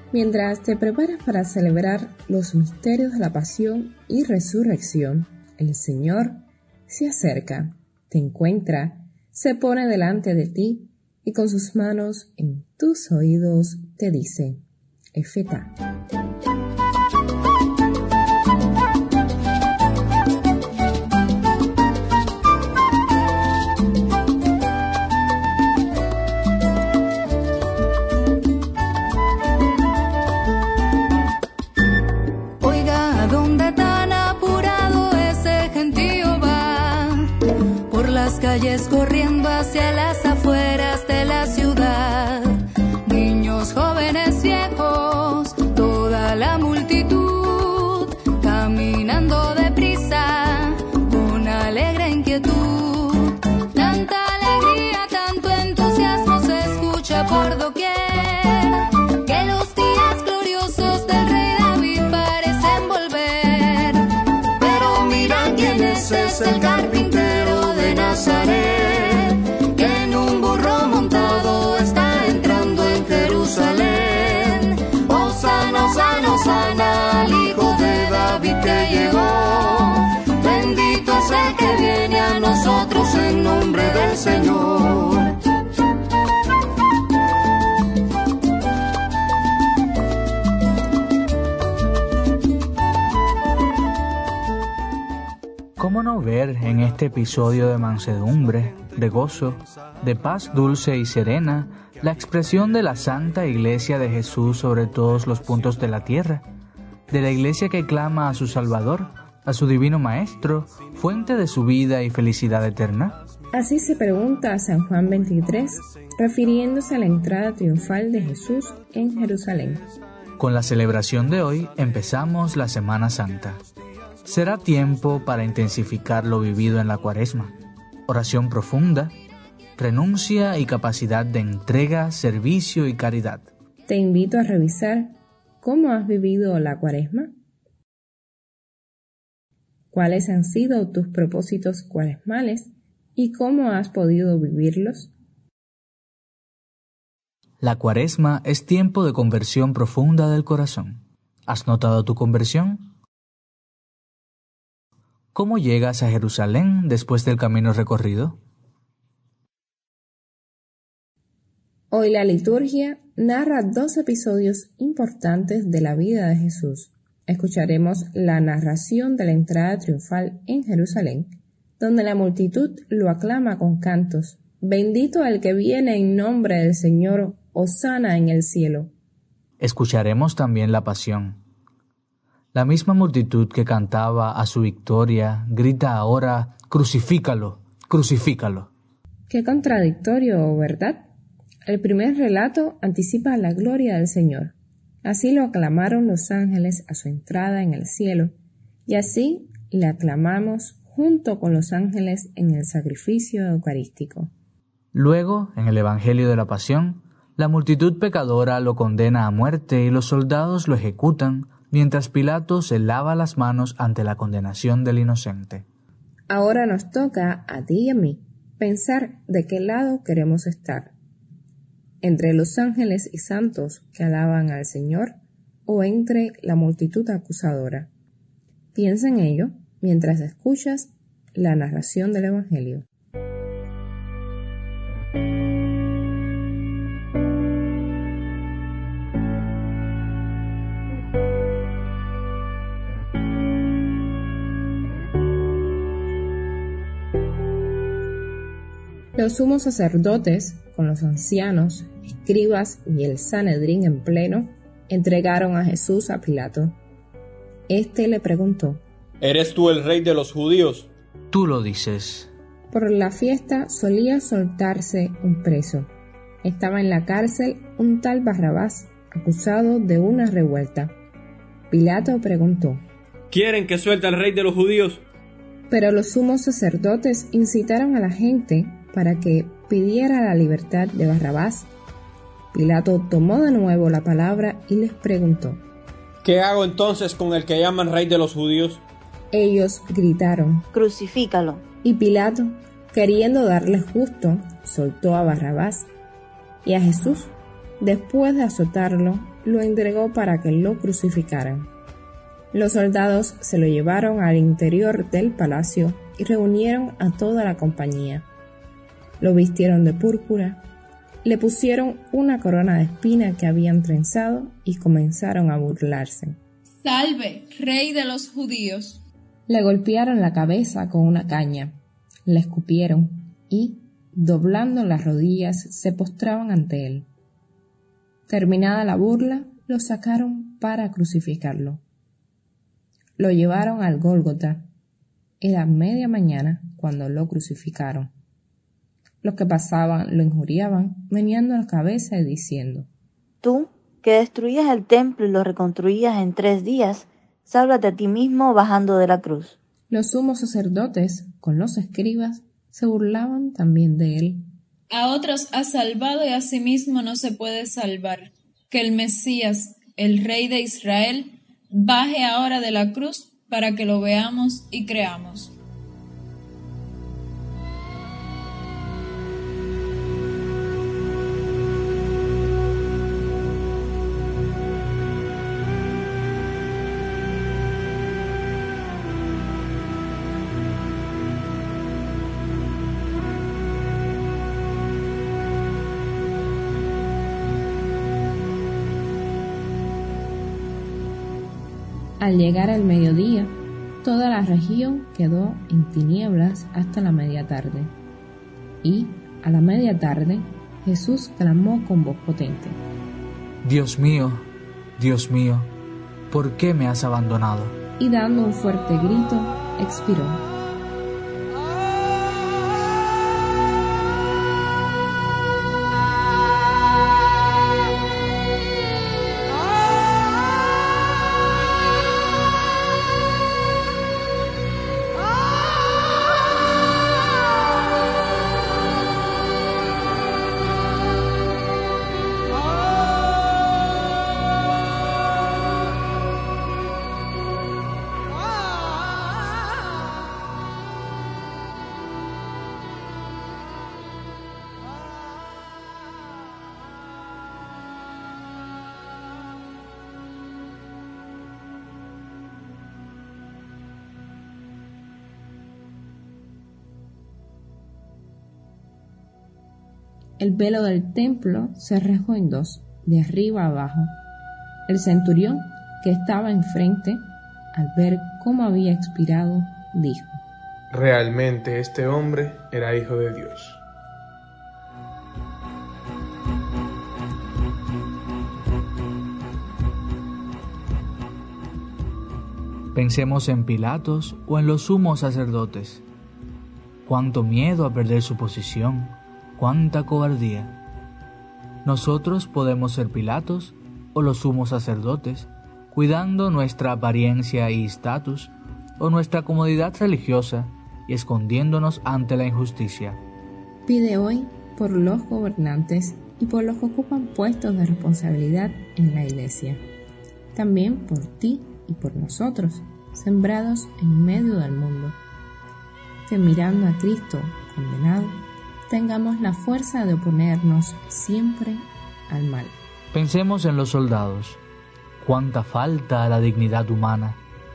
Mientras te preparas para celebrar los misterios de la pasión y resurrección, el Señor se acerca, te encuentra, se pone delante de ti y con sus manos en tus oídos te dice, Efeta. Calles corriendo hacia las afueras de la ciudad. Niños, jóvenes, viejos, toda la multitud caminando deprisa con alegre inquietud. Tanta alegría, tanto entusiasmo se escucha por doquier. Que los días gloriosos del rey David parecen volver. Pero mira quién es, es Señor. ¿Cómo no ver en este episodio de mansedumbre, de gozo, de paz dulce y serena, la expresión de la Santa Iglesia de Jesús sobre todos los puntos de la tierra? De la Iglesia que clama a su Salvador, a su Divino Maestro, fuente de su vida y felicidad eterna. Así se pregunta a San Juan 23, refiriéndose a la entrada triunfal de Jesús en Jerusalén. Con la celebración de hoy empezamos la Semana Santa. Será tiempo para intensificar lo vivido en la cuaresma. Oración profunda, renuncia y capacidad de entrega, servicio y caridad. Te invito a revisar cómo has vivido la cuaresma. ¿Cuáles han sido tus propósitos cuaresmales y cómo has podido vivirlos? La cuaresma es tiempo de conversión profunda del corazón. ¿Has notado tu conversión? ¿Cómo llegas a Jerusalén después del camino recorrido? Hoy la liturgia narra dos episodios importantes de la vida de Jesús. Escucharemos la narración de la entrada triunfal en Jerusalén, donde la multitud lo aclama con cantos. Bendito el que viene en nombre del Señor, Osana en el cielo. Escucharemos también la pasión. La misma multitud que cantaba a su victoria grita ahora, crucifícalo, crucifícalo. Qué contradictorio, ¿verdad? El primer relato anticipa la gloria del Señor. Así lo aclamaron los ángeles a su entrada en el cielo, y así le aclamamos junto con los ángeles en el sacrificio eucarístico. Luego, en el Evangelio de la Pasión, la multitud pecadora lo condena a muerte y los soldados lo ejecutan, mientras Pilato se lava las manos ante la condenación del inocente. Ahora nos toca a ti y a mí pensar de qué lado queremos estar, entre los ángeles y santos que alaban al Señor o entre la multitud acusadora. Piensa en ello mientras escuchas la narración del Evangelio. Los sumos sacerdotes, con los ancianos, escribas y el Sanedrín en pleno, entregaron a Jesús a Pilato. Este le preguntó, ¿Eres tú el rey de los judíos? Tú lo dices. Por la fiesta solía soltarse un preso. Estaba en la cárcel un tal Barrabás, acusado de una revuelta. Pilato preguntó, ¿Quieren que suelte al rey de los judíos? Pero los sumos sacerdotes incitaron a la gente para que pidiera la libertad de Barrabás. Pilato tomó de nuevo la palabra y les preguntó, ¿Qué hago entonces con el que llaman rey de los judíos? Ellos gritaron, Crucifícalo. y Pilato, queriendo darle justo, soltó a Barrabás, y a Jesús, después de azotarlo, lo entregó para que lo crucificaran. Los soldados se lo llevaron al interior del palacio y reunieron a toda la compañía. Lo vistieron de púrpura, le pusieron una corona de espina que habían trenzado y comenzaron a burlarse. Salve, rey de los judíos. Le golpearon la cabeza con una caña, le escupieron y, doblando las rodillas, se postraban ante él. Terminada la burla, lo sacaron para crucificarlo. Lo llevaron al Gólgota. Era media mañana cuando lo crucificaron. Los que pasaban lo injuriaban, meneando la cabeza y diciendo, Tú, que destruías el templo y lo reconstruías en tres días, sálvate a ti mismo bajando de la cruz. Los sumos sacerdotes, con los escribas, se burlaban también de él. A otros ha salvado y a sí mismo no se puede salvar. Que el Mesías, el rey de Israel, baje ahora de la cruz para que lo veamos y creamos. Al llegar el mediodía, toda la región quedó en tinieblas hasta la media tarde. Y, a la media tarde, Jesús clamó con voz potente. Dios mío, Dios mío, ¿por qué me has abandonado? Y dando un fuerte grito, expiró. El velo del templo se rajó en dos, de arriba a abajo. El centurión, que estaba enfrente, al ver cómo había expirado, dijo, Realmente este hombre era hijo de Dios. Pensemos en Pilatos o en los sumos sacerdotes. Cuánto miedo a perder su posición, cuánta cobardía. Nosotros podemos ser Pilatos o los sumos sacerdotes, cuidando nuestra apariencia y estatus o nuestra comodidad religiosa y escondiéndonos ante la injusticia. Pide hoy por los gobernantes y por los que ocupan puestos de responsabilidad en la iglesia. También por ti y por nosotros, sembrados en medio del mundo. Que mirando a Cristo condenado, tengamos la fuerza de oponernos siempre al mal. Pensemos en los soldados. Cuánta falta a la dignidad humana.